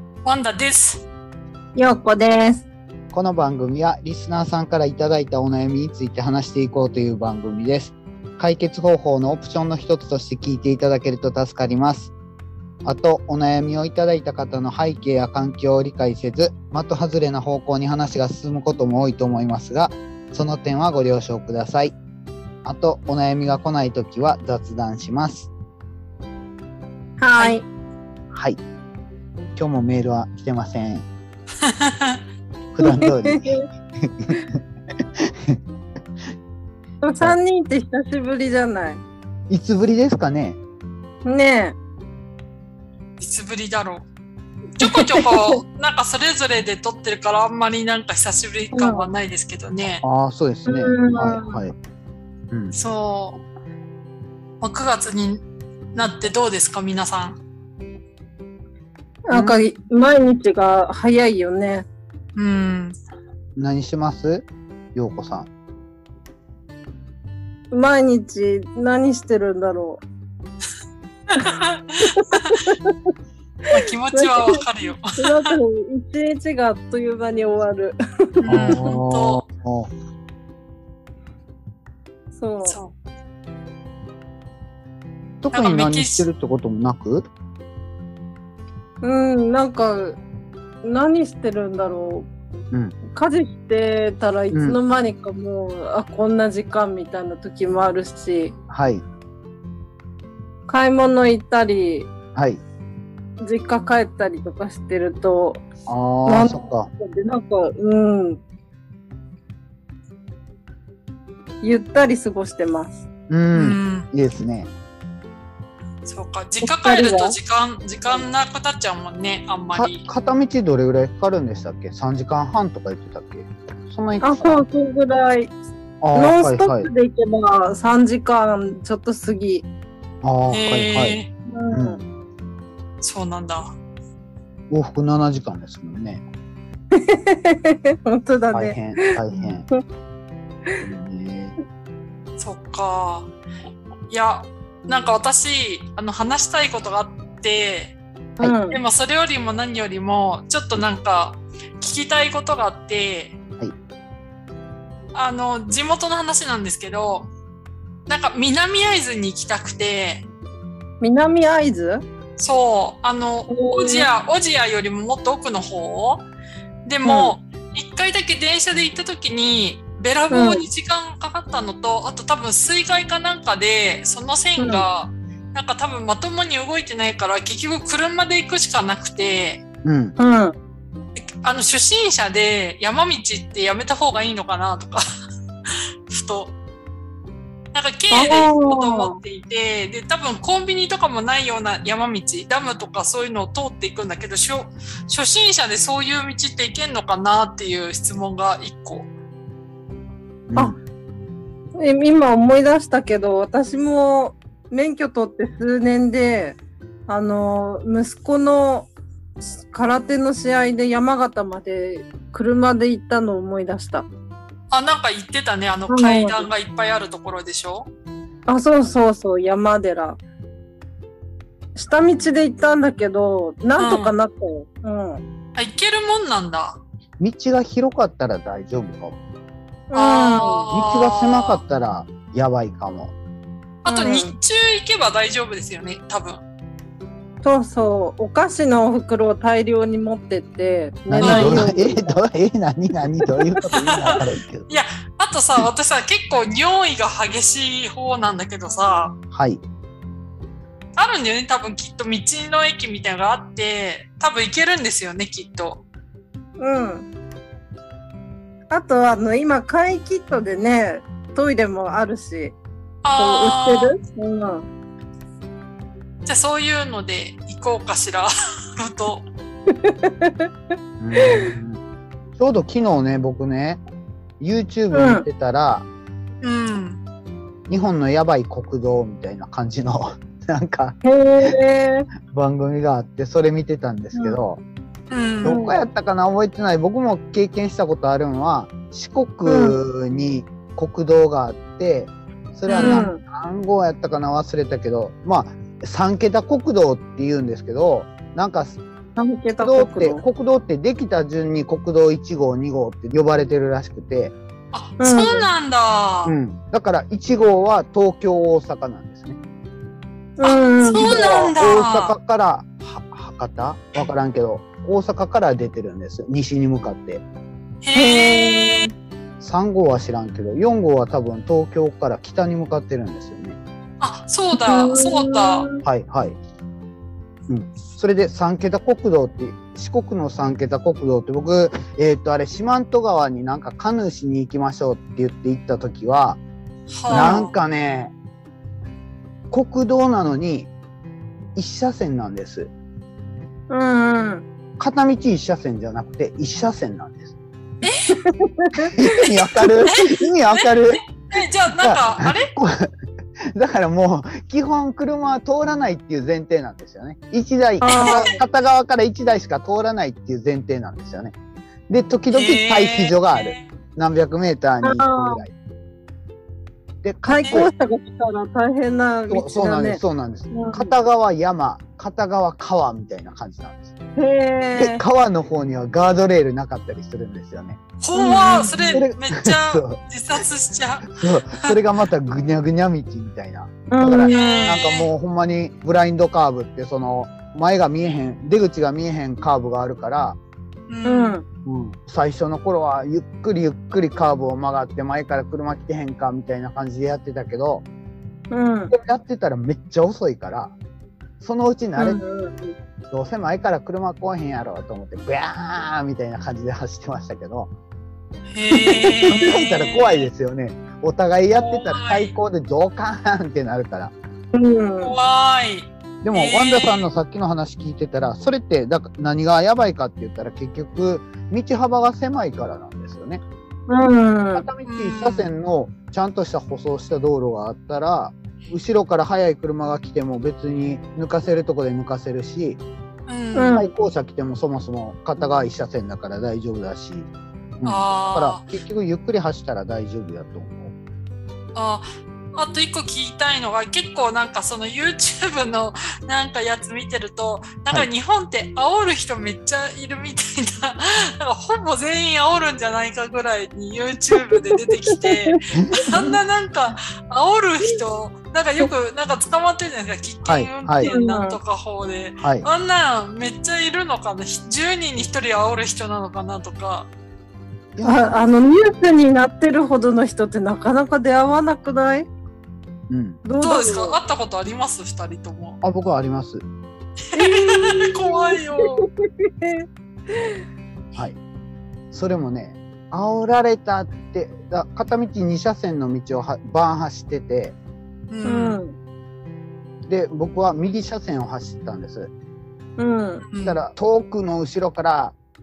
ワンダです。 ようこです。この番組はリスナーさんからいただいたお悩みについて話していこうという番組です。解決方法のオプションの一つとして聞いていただけると助かります。あと、お悩みをいただいた方の背景や環境を理解せず、的外れな方向に話が進むことも多いと思いますが、その点はご了承ください。あと、お悩みが来ないときは雑談します。はい。はい。今日もメールは来てません。普段通り。 でも三人って久しぶりじゃない。いつぶりですかねねいつぶりだろう。ちょこちょこ、なんかそれぞれで撮ってるから、あんまりなんか久しぶり感はないですけどね。ああ、そうですね。うんはい、はい。うん。そう。まあ、9月になってどうですか、皆さん。え。なんか毎日が早いよね。うん。何しますようこさん。毎日何してるんだろまあ、気持ちはわかるよ。う。なんかもう一日があっという間に終わる。うん、本おーそう当。。そ特に何してるってこともなくうん、なんか何してるんだろう。うん家事してたらいつの間にかもう、あこんな時間みたいな時もあるしはい。買い物行ったりはい。実家帰ったりとかしてるとあなあ、んそっか。でなんか、うん。ゆったり過ごしてます。う。う。うんん。いいですね。そうか。実家帰ると時間、時間なくなっちゃうもんね、あんまかり。片道どれぐらいかかるんでしたっけ ?3 時間半とか言ってたっけそんなにあ、そう、そんぐらい。あーノンストはッいはプい。で行けば3時間ちょっと過ぎ。ああ、はいはい。へえ、ううんん。 そうなんだ。往復7時間ですもんね。本当だ大ね。変、大変。ねそっか。いや、なんか私、あの、話したいことがあって、はいうんでもそれよりも何よりも、ちょっとなんか、聞きたいことがあって、はいあの、地元の話なんですけど、なんか南会津に行きたくて、南会津そう、あの、おオージア、オジアよりももっと奥の方でも、一、回だけ電車で行った時に、ベラボーに時間かかったのと、あと多分水害かなんかで、その線が、なんか多分まともに動いてないから、結局車で行くしかなくて、うん。うん。あの、初心者で山道ってやめた方がいいのかなとか、 ふと。なんか、軽で行こうと思っていて、で、多分コンビニとかもないような山道、ダムとかそういうのを通っていくんだけど、初初心者でそういう道って行けんのかなっていう質問が一個。うんあえ今思い出したけど、私も免許取って数年で、あの、息子の空手の試合で山形まで車で行ったのを思い出した。あ、なんか言ってたね、あのうん階段がいっぱいあるところでしょあ、そうそうそう、山寺。下道で行ったんだけど、なんとかなったよ。うん。うん、あ、行けるもんなんだ。道が広かったら大丈夫かも。あ道が狭かったらやばいかも。あとうん日中行けば大丈夫ですよね、多分。そうそう、お菓子の袋を大量に持ってって、寝何ないよどうれえに。どれえ何何どういうこと言う のかるけど。あとさ、私さ、結構尿意が激しい方なんだけどさ、はい。あるんだよね、多分きっと道の駅みたいなのがあって、多分行けるんですよね、きっと。うん。あと、あの、今、買いキットでね、トイレもあるし、こう売ってーるうん。じゃあそういうので行こうかしら、と。うんちょうど昨日ね僕ね YouTube 見てたら、うん。日本のやばい国道みたいな感じの なんかへえ。番組があってそれ見てたんですけど、うん。どこやったかな覚えてない僕も経験したことあるのは四国に国道があって、それはう何ん。何号やったかな忘れたけどまあ三桁国道って言うんですけどなんか三桁国道国って道。国道ってできた順に国道1号2号って呼ばれてるらしくて、あ、うんそうなんだ。うん、だから1号は東京大阪なんですね。うんうん。そうなんだ大阪からは博多わからんけど大阪から出てるんです西に向かってへえ。 3号は知らんけど4号は多分東京から北に向かってるんですよねあ、そうだ、そうだ。はいはい、うん、それで3桁国道って四国の3桁国道って僕えっ、とあれ四万十川になんかカヌーしに行きましょうって言って行った時ははあなんかね国道なのに一車線なんですうんうん。片道一車線じゃなくて一車線なんです。意味わかる意味わかるえ、じゃあ、なんか、あれ だからもう基本車は通らないっていう前提なんですよね。一台あ片側から一台しか通らないっていう前提なんですよね。で時々待機所がある、へ何百メーターに行くぐらい。で開校者が来たら大変な道そうそうなだんですね。そうなんです。うん片側山片側川みたいな感じなんです。へでえ。川の方にはガードレールなかったりするんですよね。ー。ほんま、それそれ、めっちゃそう自殺しちゃう。そうそれがまたぐにゃぐにゃ道みたいな。うだからななんんかもうほんまにブラインドカーブってその前が見えへん出口が見えへんカーブがあるから、う。うんん。最初の頃はゆっくりゆっくりカーブを曲がって前から車来てへんかみたいな感じでやってたけどうん。やってたらめっちゃ遅いからそのうち慣れ、うんどうせ前から車来へんやろと思ってブヤーみたいな感じで走ってましたけど 考 へ。えたら怖いですすよねお互いやってたら最高でドカーンってなるから。うん。怖い。でも、えーワンダさんのさっきの話聞いてたらそれってだか何がやばいかって言ったら結局道幅が狭いからなんですよね。うん。片道1車線のちゃんとした舗装した道路があったら後ろから速い車が来ても別に抜かせるとこで抜かせるしうん。うん対向車来てもそもそも片側1車線だから大丈夫だしだあかーら結局ゆっくり走ったら大丈夫やと思う。ああと一個聞きたいのが結構なんかその YouTube のなんかやつ見てるとなんはかい日本って煽る人めっちゃいるみたいな なんかほぼ全員煽るんじゃないかぐらいに YouTube で出てきてあんななんか煽る人なんかよくなんか捕まってるじゃないですか危険運はいは転いなんとか法で。はい、あんなんめっちゃいるのかなひ10人に1人煽る人なのかなとかああのニュースになってるほどの人ってなかなか出会わなくないうん、どうだどろうですか会ったことあります2人ともあ僕はあります。 怖いよはい、それもね煽られたってだ片道2車線の道をはバーン走っててううんんで僕は右車線を走ったんですうんうんだから遠くの後ろから